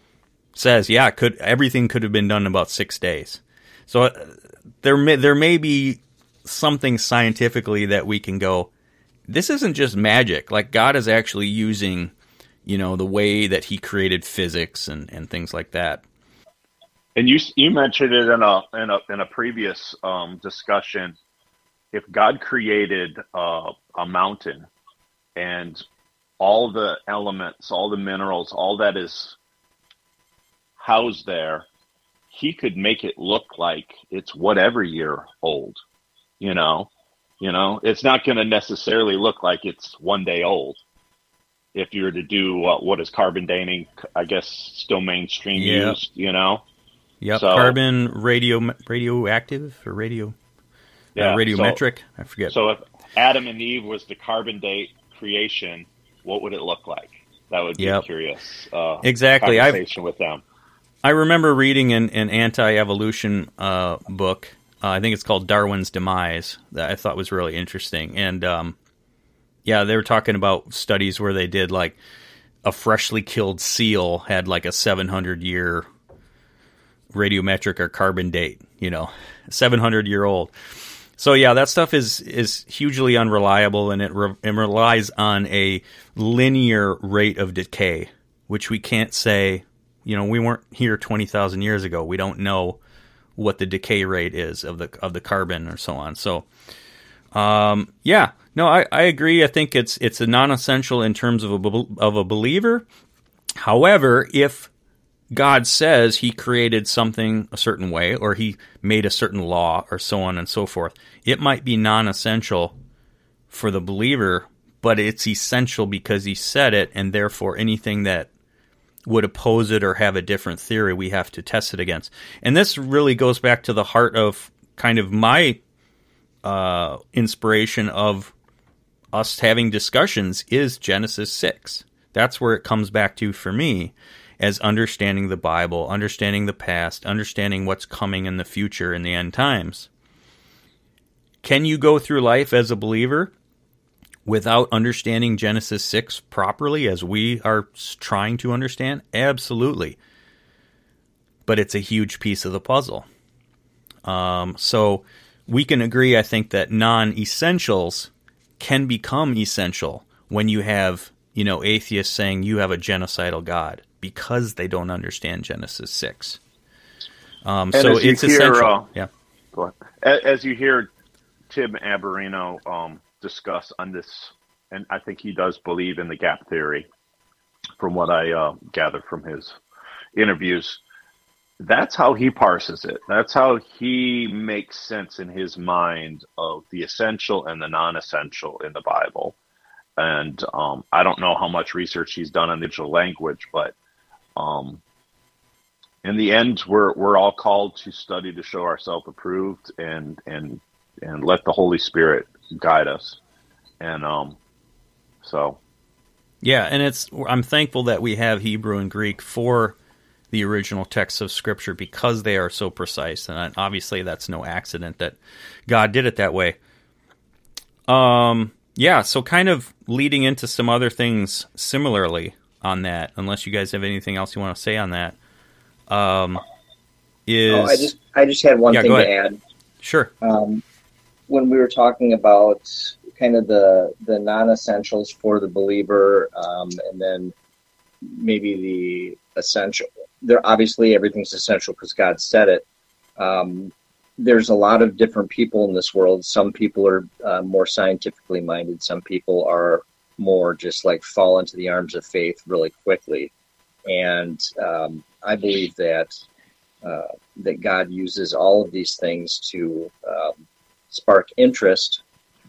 says, yeah, could everything could have been done in about six days. So uh, there may there may be something scientifically that we can go this isn't just magic. Like God is actually using, you know, the way that He created physics and, and things like that. And you you mentioned it in a in a in a previous um, discussion. If God created uh, a mountain and all the elements, all the minerals, all that is housed there, He could make it look like it's whatever year old. You know, you know, it's not going to necessarily look like it's one day old. If you were to do uh, what is carbon dating, I guess still mainstream yep. used. You know. Yep. So, carbon radio radioactive or radio. Uh, yeah, uh, radiometric. So, I forget. So if Adam and Eve was the carbon date creation, what would it look like? That would be yep. curious. Uh, exactly. Conversation I've, with them. I remember reading an, an anti-evolution uh, book uh, I think it's called Darwin's Demise that I thought was really interesting. And um, yeah, they were talking about studies where they did like a freshly killed seal had like a 700 year radiometric or carbon date, you know, 700 year old. So yeah, that stuff is is hugely unreliable, and it, re- it relies on a linear rate of decay, which we can't say. You know, we weren't here twenty thousand years ago. We don't know what the decay rate is of the of the carbon or so on. So, um, yeah, no, I, I agree. I think it's it's a non-essential in terms of a of a believer. However, if God says He created something a certain way, or He made a certain law, or so on and so forth, it might be non-essential for the believer, but it's essential because He said it, and therefore anything that would oppose it or have a different theory, we have to test it against. And this really goes back to the heart of kind of my uh, inspiration of us having discussions is Genesis 6. That's where it comes back to for me as understanding the Bible, understanding the past, understanding what's coming in the future in the end times. Can you go through life as a believer without understanding Genesis 6 properly as we are trying to understand? Absolutely. But it's a huge piece of the puzzle. Um, so we can agree, I think, that non essentials can become essential when you have, you know, atheists saying you have a genocidal God because they don't understand Genesis 6. Um, so it's hear, essential. Uh, yeah. As you hear Tim Alberino um, discuss on this, and I think he does believe in the gap theory, from what I uh, gathered from his interviews. that's how he parses it. That's how he makes sense in his mind of the essential and the non-essential in the Bible. And um, I don't know how much research he's done on the digital language, but um, in the end, we're we're all called to study to show ourselves approved and and and let the Holy Spirit guide us. And um, so, yeah, and it's I'm thankful that we have Hebrew and Greek for the original texts of Scripture because they are so precise, and obviously that's no accident that God did it that way. Um, yeah, so kind of leading into some other things similarly on that, unless you guys have anything else you want to say on that. Um, is oh, I just I just had one yeah, thing to add. Sure. Um, when we were talking about kind of the the non essentials for the believer, um, and then maybe the essential. There obviously everything's essential because God said it. Um, there's a lot of different people in this world. Some people are uh, more scientifically minded. Some people are more just like fall into the arms of faith really quickly. And um, I believe that uh, that God uses all of these things to um, spark interest